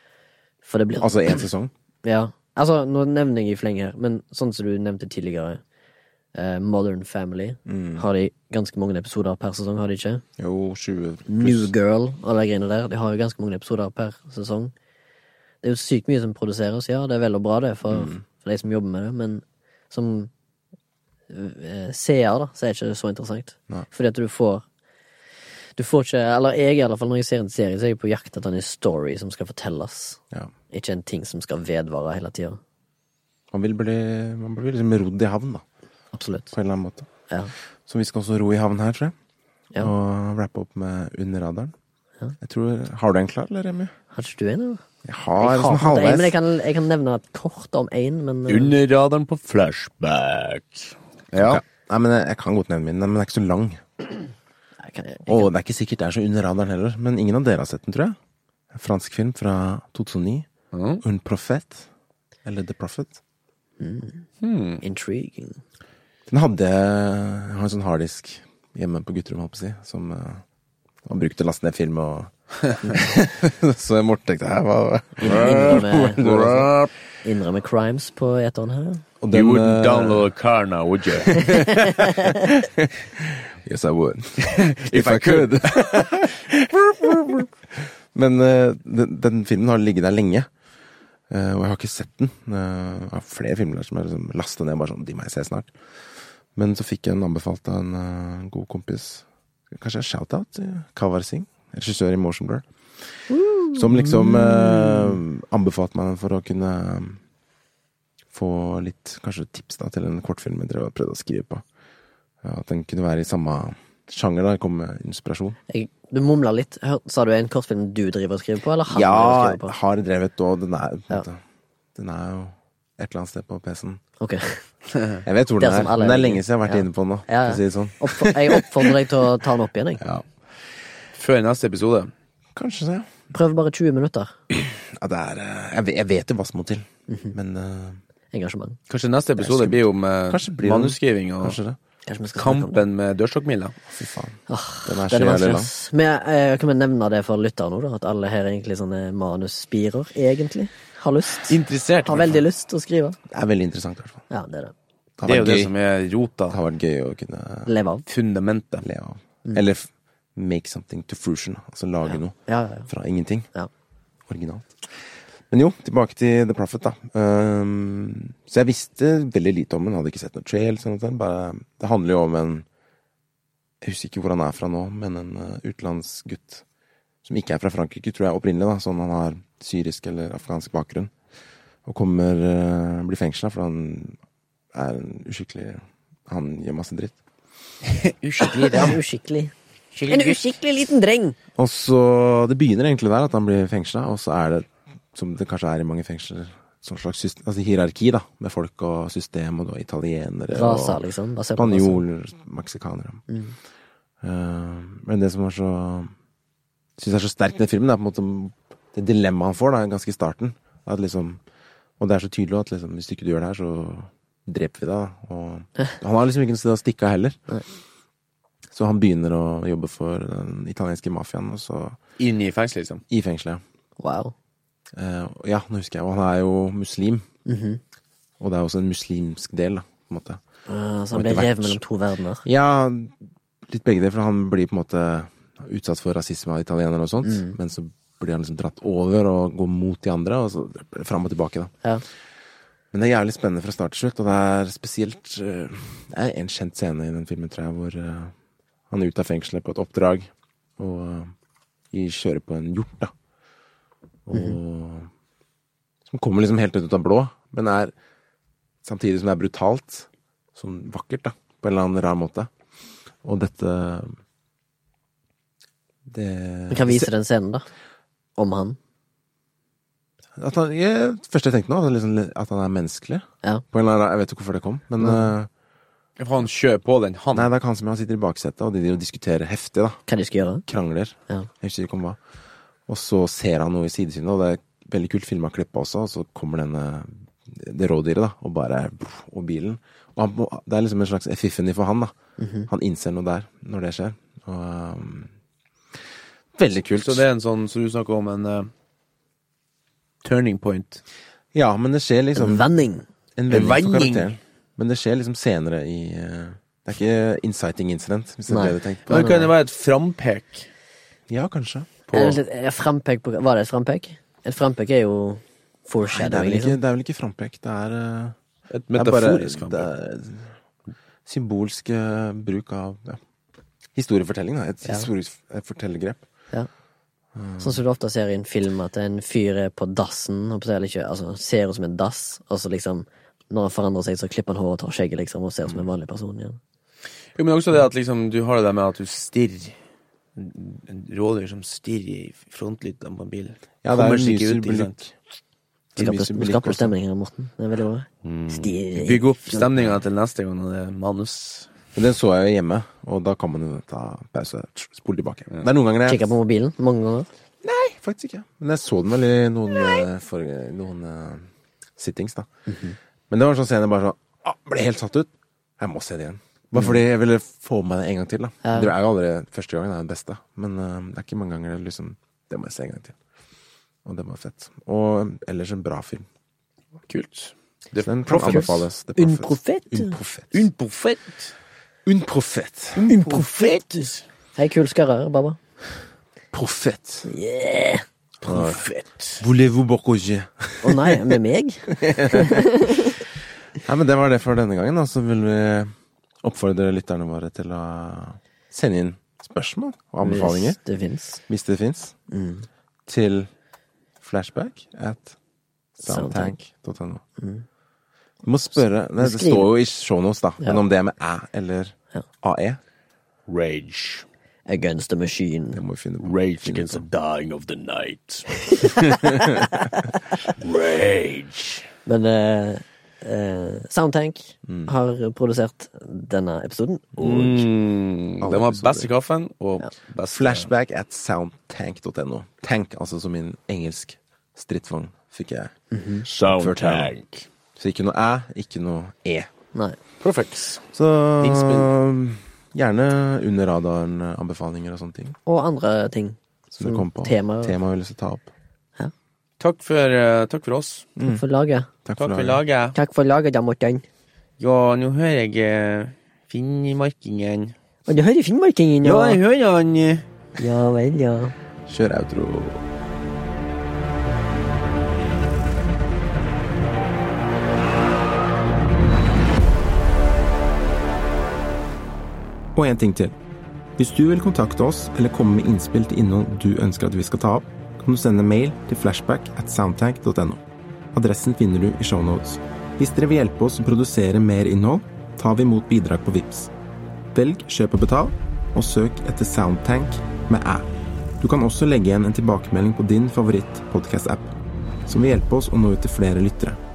For det blir Altså én sesong. Ja. Altså, nå nevner jeg i fleng her, men sånn som du nevnte tidligere, eh, Modern Family Mm. har de ganske mange episoder per sesong, har de ikke? Jo, 20 New pluss. Girl og alle de greiene der, de har jo ganske mange episoder per sesong. Det er jo sykt mye som produseres, ja, det er vel og bra det for, Mm. for de som jobber med det, men som eh, seer, da, så er ikke det så interessant. Nei. Fordi at du får Du får ikke Eller jeg, i alle fall, når jeg ser en serie, så er jeg på jakt etter en story som skal fortelles, Ja. ikke en ting som skal vedvare hele tida. Man, vil bli, man blir liksom rodd i havn, da. Absolutt. På en eller annen måte. Ja. Så vi skal også ro i havn her, tror jeg. Ja. Og rappe opp med Under radaren. Jeg tror, Har du en klar, eller, Remi? Har ikke du en? eller? Jeg har, jeg, sånn har fått en, men halvveis. jeg, kan, jeg kan nevne et kort om én, men eh, Under radaren på flashback. Ja. Ja. Nei, men jeg, jeg kan godt nevne min, men den er ikke så lang. jeg kan, jeg, Og det er ikke sikkert det er så under radaren heller, men ingen av dere har sett den, tror jeg. En fransk film fra 2009. Mhm. Un Prophet. Eller The Prophet. Intriguing. Den hadde Jeg har en sånn harddisk hjemme på gutterom, holdt på å si, som eh, man brukte å laste ned film og Så Morten tenkte jeg, hva Innrømme, innrømme crimes på eteren her. Og You eh, wouldn't download a car now, would you? Yes, I would. If I could. Men eh, den, den filmen har ligget der lenge. eh, og jeg har ikke sett den. Eh, jeg har flere filmer som jeg liksom lasta ned bare sånn De må jeg se snart. Men så fikk jeg den anbefalt av en eh, god kompis. Kanskje en shout-out til Kavar Singh, regissør i Motion Blur. Som liksom eh, anbefalte meg den for å kunne eh, få litt kanskje tips da, til en kortfilm jeg drev og prøvde å skrive på. Ja, at den kunne være i samme sjanger. da, Komme med inspirasjon. Jeg, du mumla litt. Hør, sa du en kortfilm du driver og skriver på, eller han Ja, driver og skriver på? har drevet, og den er, på en Ja. måte, den er jo et eller annet sted på PC-en. Ok. Jeg vet hvor Det den er, er som alle men det er er lenge siden jeg har vært Ja. inne på den nå. Ja, For å si det sånn. Oppf- jeg oppfordrer deg til å ta den opp igjen. Jeg. Ja, Før neste episode. kanskje det. Prøv bare 20 minutter. Ja, det er, eh, jeg, vet, jeg vet jo hva som må til, Mhm. men eh, Engasjement. Kanskje neste episode blir om eh, Kanskje blir det- manuskriving og kanskje det. Kanskje vi skal snakke om det. kampen med dørstokkmila. Fy faen. Åh, Den er så Den er jævlig vanskelig. lang. ass. Men jeg, jeg kan vel nevne det for lytterne nå, da, at alle her er egentlig sånne manusspirer, egentlig. Har lyst. Interessert. Har veldig lyst til å skrive. Det er veldig interessant, i hvert fall. Ja, det er det. Det har Det er jo vært det gøy. som er rota. Det har vært gøy å kunne Leve av. Fundamentet. leve av. Eller f- make something to fruition. Altså lage noe Mm. Ja, ja, ja. fra ingenting. Ja. Originalt. Men jo, tilbake til The Prophet, da. Ehm, så jeg visste veldig lite om den, hadde ikke sett noe trail. Sånn, sånn, bare, det handler jo om en Jeg husker ikke hvor han er fra nå, men en eh, utenlandsgutt som ikke er fra Frankrike, tror jeg opprinnelig. da, Sånn han har syrisk eller afghansk bakgrunn. Og kommer eh, blir fengsla, for han er en uskikkelig Han gjør masse dritt. Uskikkelig. Ja, uskikkelig. En uskikkelig liten dreng! Og så, Det begynner egentlig der, at han blir fengsla, og så er det, som det kanskje er i mange fengsler, sånn slags syst- altså hierarki, da, med folk og system, og du har italienere Raser, og liksom. Basert på rase. spanjoler, meksikanere Eh, Men det som var så Syns jeg er så sterkt i den filmen, er på en måte det dilemmaet han får da, ganske i starten. At liksom, og det er så tydelig at liksom, hvis du ikke gjør det her, så dreper vi deg. da. Og han har liksom ikke noe sted å stikke av heller. Så han begynner å jobbe for den italienske mafiaen, og så Inn i fengsel, liksom. i fengselet. Wow. Eh, og ja, nå husker jeg. Og han er jo muslim. Og det er også en muslimsk del, da, på en måte. Ah, Og så han ble etter hvert- revet mellom to verdener. Ja, litt begge deler, for han blir på en måte utsatt for rasisme av italienere og sånt. Men så blir han liksom dratt over og går mot de andre, og så fram og tilbake, da. Ja. Men det er jævlig spennende fra start til slutt, og det er spesielt eh, Det er en kjent scene i den filmen, tror jeg, hvor eh, han er ute av fengselet på et oppdrag, og eh, de kjører på en hjort, da. Og Mhm. Som kommer liksom helt ut av blå, men er samtidig som det er brutalt, sånn vakkert, da, på en eller annen rar måte. Og dette det, Vi kan vise den scenen, da. Om han. At han, jeg, første jeg tenkte nå, at han, liksom, at han er menneskelig. Ja. På en eller annen, jeg vet ikke hvorfor det kom, men eh, Han kjører på den, han. Nei, det er ikke han som er, han sitter i baksetet, og de driver og diskuterer heftig, da. Hva de skal gjøre. Krangler. Ja. Jeg husker ikke om hva. Og så ser han noe i sidesynet, og det er veldig kult filma klippet også, og så kommer denne det rådyret, da, og bare Og bilen. Og han, må- det er liksom en slags epiphany for han, da. Han innser noe der, når det skjer. Og um, Veldig kult. Så det er en sånn, så du snakker om en eh, turning point. Ja, men det skjer liksom sånn Vending. En vending for vending. karakteren. Men det skjer liksom senere i eh, Det er ikke inciting incident, hvis det er Nei. det du tenkte på. Men det kan jo være et frampek. Ja, kanskje. På, Er det et- er Eh, frampek på, var det et frampek? Et frampek er jo Nei, det er sånn. foreshadowing, vel ikke, liksom. det er vel ikke frampek. Det er eh, et Det er bare- metaforisk Det frampek. er symbolsk eh, bruk av ja. historiefortelling, da. Et Ja. historisk et fortellergrep. liksom. Mm. Sånn som du ofte ser i en film, at en fyr er på dassen, og på seg, eller ikke, altså, ser ut som en dass, og så liksom når han forandrer seg, så klipper han håret og tar skjegget, liksom, og ser ut som Mm. en vanlig person igjen. Jo, men også det at liksom, du har det der med at du stirrer. En- En rådyr som stirrer i frontlyktene på en bil. Ja, det er Kommer mye seg ikke ut, ikke symbolikk. sant? Det er mye Skaper, symbolikk skaper også. stemning her, Morten. Det er veldig bra. Mm. eh, Stirring. Bygg opp stemninga til neste gang når det er manus. Men den så jeg jo hjemme, og da kan man jo ta pause. tsk, Spole tilbake. Det er noen ganger jeg Kikker på mobilen mange ganger. Nei, faktisk ikke. Men jeg så den vel i noen, eh, forrige- noen eh, sittings, da. Men det var en sånn scene jeg bare sånn ah, Ble helt satt ut. Jeg må se det igjen. Bare fordi jeg ville få med det en gang til. da Ja. Det er jo aldri første gangen, det er den beste. Men eh, det er ikke mange ganger det liksom Det må jeg se en gang til. Og det var fett. Og eh, ellers en bra film. Kult. Så den kan Prophet. anbefales. The Un Prophet. Prophet. Un Prophet. Un profet. Un Prophet. Un profet. Hei, kul skarrer, Baba. Profet. Yeah! Profet. Voulez-vous borgogne? Å nei, med meg? Nei, men det var det for denne gangen. Og så vil vi oppfordre lytterne våre til å sende inn spørsmål og anbefalinger, Hvis det fins. hvis det fins, Mm. til flashback at soundtank.no. Du må spørre Nei, Det Mm. Skriv. står jo i shownotes, da. Men Ja. om det er med æ eller e, Ja. ae, Rage. Against the machine. det må vi finne på. Rage against the dying of the night. Rage. Men eh, eh, Soundtank har produsert denne episoden. Mm, Alle den var episoder. best i kaffen, og best Flashback at soundtank.no. Tank, altså som min engelsk strittvogn, fikk jeg. Mhm. Soundtank. Så ikke noe æ, ikke noe e. Nei. Perfect. Så Innspill. gjerne under radaren eh, anbefalinger og sånne ting. Og andre ting. Som du Som kom på. tema- Tema vi har lyst til å ta opp. Takk for, eh, takk for oss. Takk for laget. Takk Takk for for laget. laget. Takk for laget, da, Morten. Ja, nå hører jeg eh, Finnmarkingen. Og du hører Finnmarkingen, Ja, jeg hører han. eh. Ja vel, ja. Kjør outro. Og en ting til. Hvis du vil kontakte oss eller komme med innspill til innhold du ønsker at vi skal ta opp, kan du sende mail til flashback at soundtank.no. Adressen finner du i shownotes. Hvis dere vil hjelpe oss å produsere mer innhold, tar vi imot bidrag på VIPS. Velg kjøp og betal, og søk etter Soundtank med æ. Du kan også legge igjen en tilbakemelding på din favoritt podcast-app, som vil hjelpe oss å nå ut til flere lyttere.